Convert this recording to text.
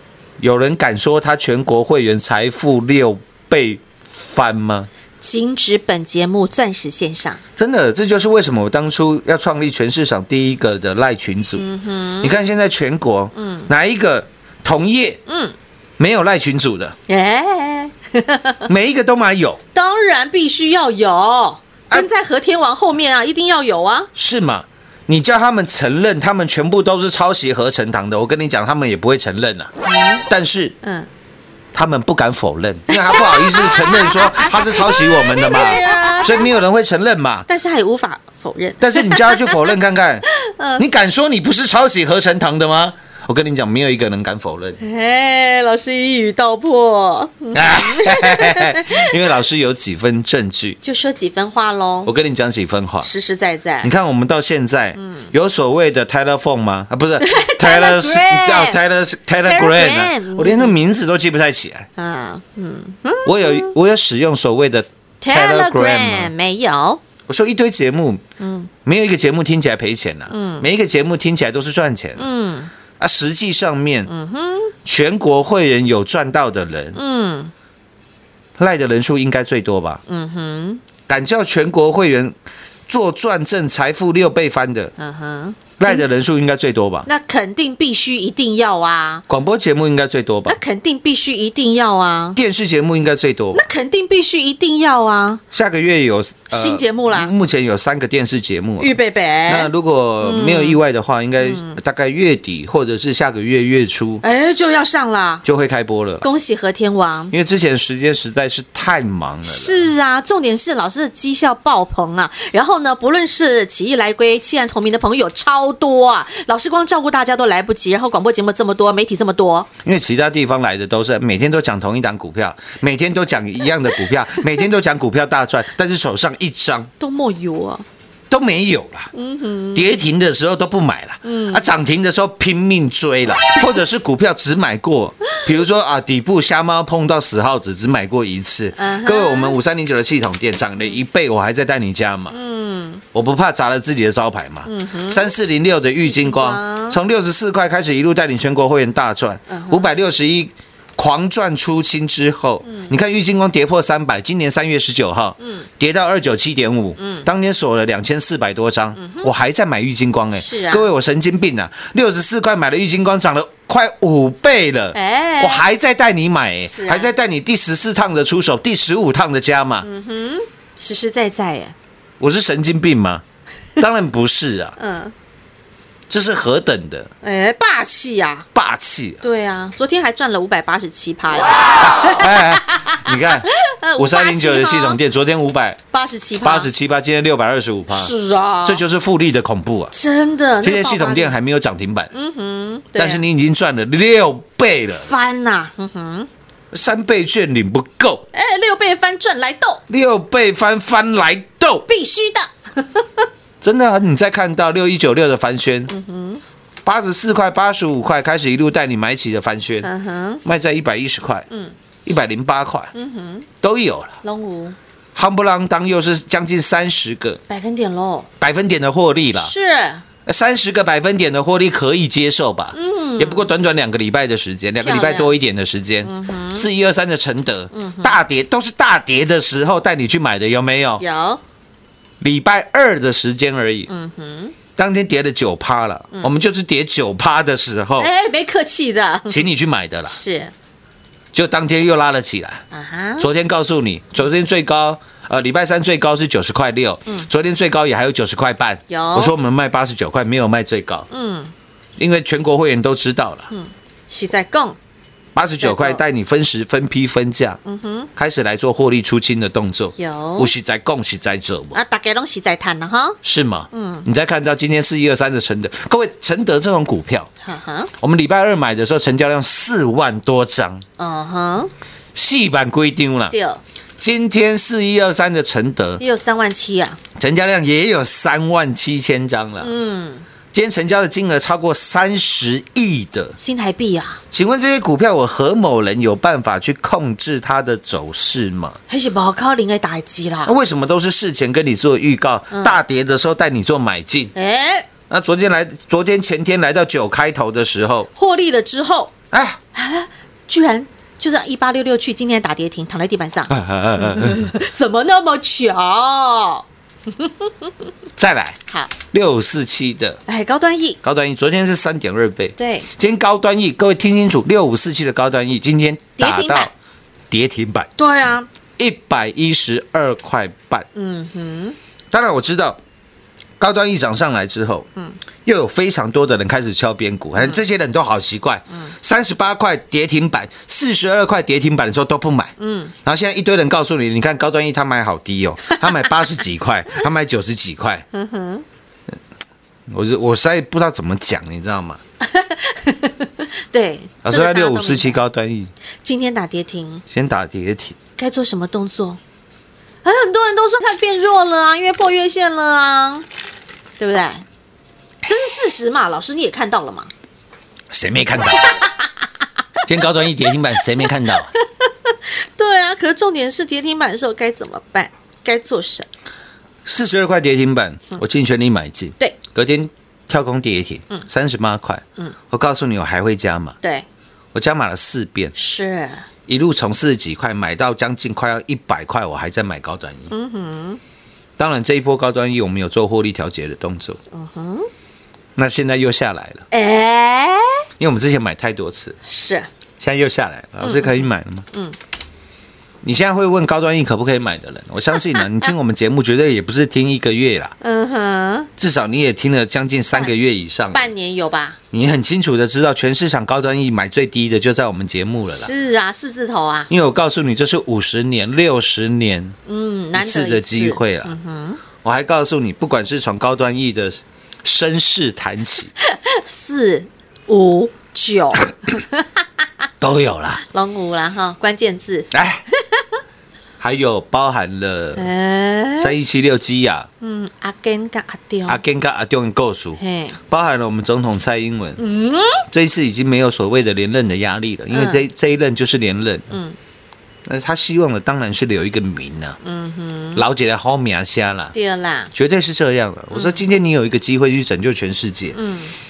有人敢说他全国会员财富六倍翻吗？仅止本节目钻石线上，真的，这就是为什么我当初要创立全市场第一个的赖群组。嗯你看现在全国，哪一个同业，没有赖群组的，哎，每一个都买有，当然必须要有，跟在和天王后面啊，一定要有啊，是吗？你叫他们承认，他们全部都是抄袭合成堂的，我跟你讲，他们也不会承认啊。但是嗯，他们不敢否认，因为他不好意思承认 说他是抄袭我们的嘛对啊，所以没有人会承认嘛。但是他也无法否认，但是你叫他去否认看 看，嗯你敢说你不是抄袭合成堂的吗？我跟你讲，没有一个人敢否 认，哎，老师一语道破，啊 因为老师有几分证据，就说几分话喽我，跟你讲几分话。实实在在你，看，我们到现在嗯有所谓的 Taylor Phone 吗？啊，不 是 Taylor Taylor Grant 啊 Taylor Taylor Taylor Grant，啊 Grant，我连那名字都记不太起来。啊我有我有使用所谓的 Telegram 吗，Telegram 没有，我说一堆节目，嗯，没有一个节目听起来赔钱呐、嗯，每一个节目听起来都是赚钱，嗯，啊，实际上面，嗯哼，全国会员有赚到的人，嗯，赖的人数应该最多吧，嗯哼，敢叫全国会员做转正财富六倍翻的，嗯哼，赖的人数应该最多吧，那肯定必须一定要啊，广播节目应该最多吧那，肯定必须一定要啊，电视节目应该最多吧那，肯定必须一定要啊，下个月有、呃新节目啦目前有三个电视节目、啊预备备，呃那如果没有意外的话，应该嗯大概月底或者是下个月月初哎，就要上啦！就会开播了啦。恭喜和天王。因为之前时间实在是太忙了啦，是啊，重点是老师的绩效爆棚啊！然后呢，不论是起义来归、弃暗投明的朋友超多啊，老师光照顾大家都来不及，然后广播节目这么多，媒体这么多，因为其他地方来的都是每天都讲同一档股票，每天都讲一样的股 票，每天都讲股票大赚，但是手上一张都没有啊！都没有啦。嗯跌停的时候都不买了，啊，涨停的时候拼命追 了，或者是股票只买过，比如说啊，底部瞎猫碰到死耗子，只买过一次。嗯哼各位，我们五三零九的系统店涨了一倍，我还在带你加嘛，我不怕砸了自己的招牌嘛。三四零六的玉金嗯玉金光，光嗯从六十四块开始一路带领全国会员大赚，五百六十一。狂赚出清之后，嗯你看玉金光跌破三百，今年三月十九号，跌到二九七点五，嗯当年锁了两千四百多张，我还在买玉金光哎、是啊各位我神经病啊，六十四块买了玉金光，涨了快五倍了，哎我还在带你买、哎是啊还在带你第十四趟的出手，第十五趟的加码，实实在在啊耶，我是神经病 吗？当然不是啊，嗯，这是何等的哎，霸气呀、霸气、啊！对啊，昨天还赚了五百八十七趴，哎，哎你看呃五三零九的系统587店，昨天五百八十七趴，八十七八，今天六百二十五趴，是啊，这就是复利的恐怖啊！真的。今天那个爆发系统力店还没有涨停板，嗯哼，对啊但是你已经赚了六倍了，翻呐、嗯哼，三倍券领不够，哎，六倍翻赚来斗，六倍翻翻来斗，必须的。真的啊！你再看到六一九六的凡轩，嗯八十四块、八十五块开始一路带你买起的凡轩，嗯哼，卖在一百一十块，一百零八块，嗯都有了，龙五夯不啷当又是将近三十个百分点喽，百分点的获利啦。是三十个百分点的获利可以接受吧？嗯，也不过短短两个礼拜的时间，两个礼漂拜亮嗯多一点的时间，四一二三的承德，大跌都是大跌的时候带你去买的，有没有？有礼拜二的时间而已，嗯哼，嗯当天跌了九趴了，我们就是跌九趴的时候，哎，没客气的，请你去买的啦，是就当天又拉了起来。啊哈，昨天告诉你，昨天最高，呃，礼拜三最高是九十块六，昨天最高也还嗯有九十块半。有我说我们卖八十九块，没有卖最高，嗯，因为全国会员都知道了，是在供，八十九块带你分时、分批、分价，嗯哼，开始来做获利出清的动作。有不是在供，是在折磨。啊，大家拢是在谈了哈，是吗？嗯，你再看到今天四一二三的承德，各位承德这种股票，哈哈，我们礼拜二买的时候成交量四万多张，嗯哼，细板规定了。对，今天四一二三的承德，也有三万七啊，成交量也有三万七千张了。嗯，今天成交的金额超过三十亿的，新台币啊，请问这些股票，我何某人有办法去控制它的走势吗？还是不好靠零的打击啦那，为什么都是事前跟你做预告，嗯大跌的时候带你做买进？哎，那昨天来，昨天前天来到九开头的时候，获利了之后，哎， 居然就这样一八六六去，今天打跌停，躺在地板上，呃呃呃呃怎么那么巧？再来好，六四七的哎，高端 E，高端 E，昨天是三点二倍，对，今天高端 E，各位听清楚，六五四七的高端 E 今天打跌停板到跌停板。对啊，一百一十二块半。嗯哼，当然我知道，高端一涨上来之后，嗯，又有非常多的人开始敲边鼓，嗯哎，这些人都好奇怪，嗯，三十八块跌停板，四十二块跌停板的时候都不买，嗯，然后现在一堆人告诉你，你看高端一他买好低 哦，他买八十几块，他买九十几块，嗯我就我实在不知道怎么讲，你知道吗？对，老师这在个大家六都五四七明白高端一今天打跌停，先打跌停，该做什么动作？还有很多人都说它变弱了啊，因为破月线了啊，对不对？这是事实嘛，老师你也看到了嘛？谁没 看到？今天高端一跌停板，谁没看到？对啊，可是重点是跌停板的时候该怎么办？该做什么？四十二块跌停板，我尽全力买进。对，隔天跳空跌停，三十八块。我告诉你，我还会加码，对，我加码了四遍，是，一路从四十几块买到将近快要一百块，我还在买高端一。嗯哼，当然这一波高端一我们有做获利调节的动作。嗯哼，那现在又下来了，哎，因为我们之前买太多次，是现在又下来了，老师可以买了吗？嗯。你现在会问高端一可不可以买的 人，我相信呢、你听我们节目绝对也不是听一个月啦，嗯哼，哎至少你也听了将近三个月以上了。半年有吧？你很清楚的知道，全市场高端 E 买最低的就在我们节目了啦。是啊，四字头啊，因为我告诉你，这是五十年、六十年嗯，一难得次的机会嗯啦。我还告诉你，不管是从高端 E 的身世谈起，四五九 都有啦。龙五啦哈，关键字，哎，还有包含了哎，三一七六基亚、嗯，阿根跟阿丢，阿根跟阿丢的构数，嘿，包含了我们总统蔡英文。嗯，这一次已经没有所谓的连任的压力了，因为这、这一任就是连任。嗯，那他希望的当然是留一个名啊呐、嗯哼，老姐的好名声啦。对啦，绝对是这样的。我说今天你有一个机会去拯救全世界，嗯，